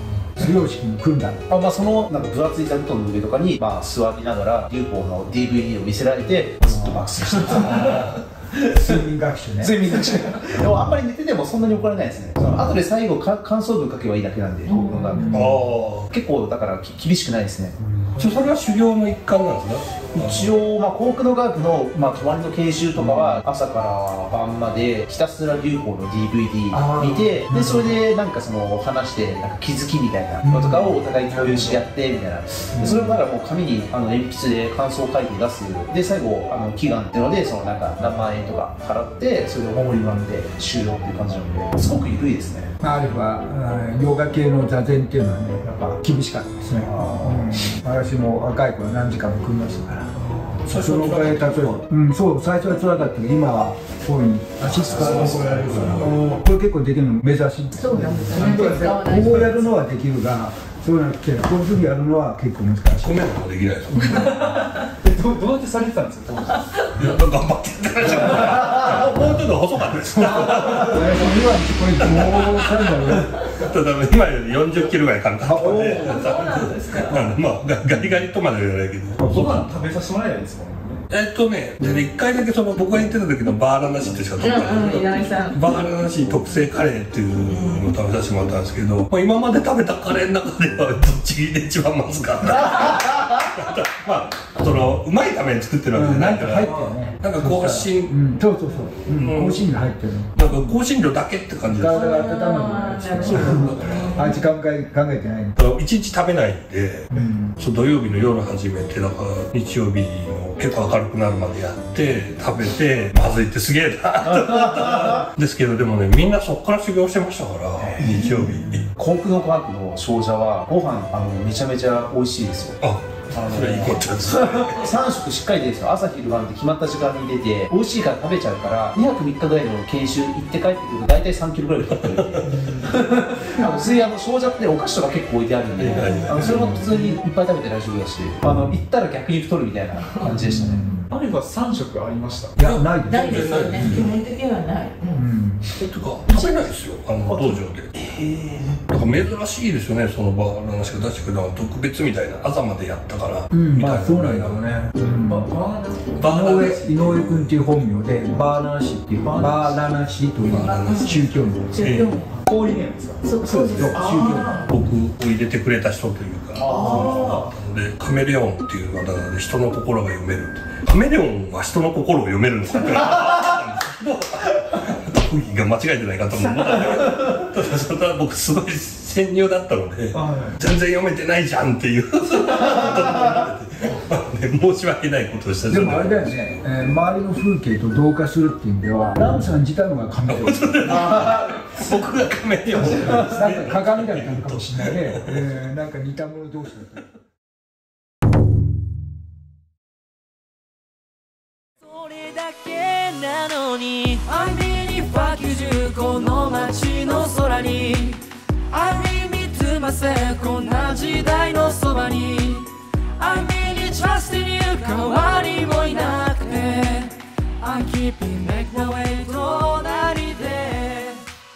量式に組んだ。あまあ、そのなんか分厚い座布団の上とかに、まあ、座りながら UFO の DVD を見せられてずっと爆睡してます 睡眠学習ね。睡眠学習。でもあんまり寝ててもそんなに怒られないですね。その後で最後か感想文書けばいいだけなんで、僕の学ああ結構だからき厳しくないですね。それは修行の一環なんですね一応、まあ、航空の科学の、まあ、泊まりの研修とかは朝から晩までひたすら UFO の DVD 見てでそれでなんかその話してなんか気づきみたいなのとかをお互い共有し合ってみたいな。でそれをだからもう紙にあの鉛筆で感想を書いて出すで最後あの祈願っていうのでそのなんか何万円とか払ってそれでお守りもらって終了っていう感じなのですごく緩いですね。アレフはうんヨガ系の座禅っていうのはねやっぱ厳しかったですね、うん、私も若い頃何時間も組みましたから最初そのぐらい例えば、うん、そう最初は辛かったけど今はこういう。足使わないられるから。これ結構できるの珍しい。そうなんですよ。ねこうやるのはできるがそうじゃなくてこういうふうにやるのは結構難しい。米とかできないです どどうやってされてたんですか？いや頑張って もうちょっと細かった ですこれどうするんだろうだ今より40キロぐらい簡単なのでなんでまあガリガリとまでは言わないけどご飯食べさせてもらえないですもんねえっとねで一回だけその僕が言ってた時のバーラナシってしか取ったんですけどうん。うん稲見さんバーラナシ特製カレーっていうのを食べさせてもらったんですけど、まあ、今まで食べたカレーの中ではどっちで一番まずかった。まあそのうまいために作ってるわけじゃないから、うん。なんか入ってるね。なんか香辛うん、そうそうそう、うん、香辛料入ってる。のなんか香辛料だけって感じ。です体が温まる。あーなるほど味考え考えてないの。だから一日食べないんで、ん。そう土曜日の夜始めてだから日曜日の結構明るくなるまでやって食べてまずいってすげえな。ですけどでもねみんなそっから修行してましたから日曜日。航空の科学の少女はご飯あのめちゃめちゃ美味しいですよ。あそれいいことです。ね3食しっかり出るんですよ。朝昼晩って決まった時間に出て美味しいから食べちゃうから2泊3日ぐらいの研修行って帰ってくると大体3キロぐらい太ってる。あの水あの少女ってお菓子とか結構置いてあるんであのそれも普通にいっぱい食べて大丈夫だしあの行ったら逆に太るみたいな感じでしたね。あれば3食ありました？いやないです。ないですよね。基本的にはない、うんうんえとか食べないですよあの道場で。だから珍しいですよねそのバーの話が出してくれたのは特別みたいな朝までやったから、うん。みたいな。まあそうなんだろうね、うんババー。バーナ井上井上君っていう本名でバーラナシっていうバーラナシという宗教名宗教名コーリネームです。かそうそうです宗教僕を入れてくれた人というかそうでカメレオンっていうあだ名で人の心が読めるカメレオンは人の心を読めるのかって 特技が間違えてないかと思うただそれは僕すごい潜入だったのではい。全然読めてないじゃんっていうね申し訳ないことをしたでもあれだよね、えー周りの風景と同化するっていう意味ではラムさん自体がカメレオン僕がカメレオンなんか鏡だったのかもしれないね、えーなんか似た者同士だったそれだけなのにこの街の空に歩みつませこんな時代のそばに I'm really trusting you 代わりもいなくて I keep you make my way 隣で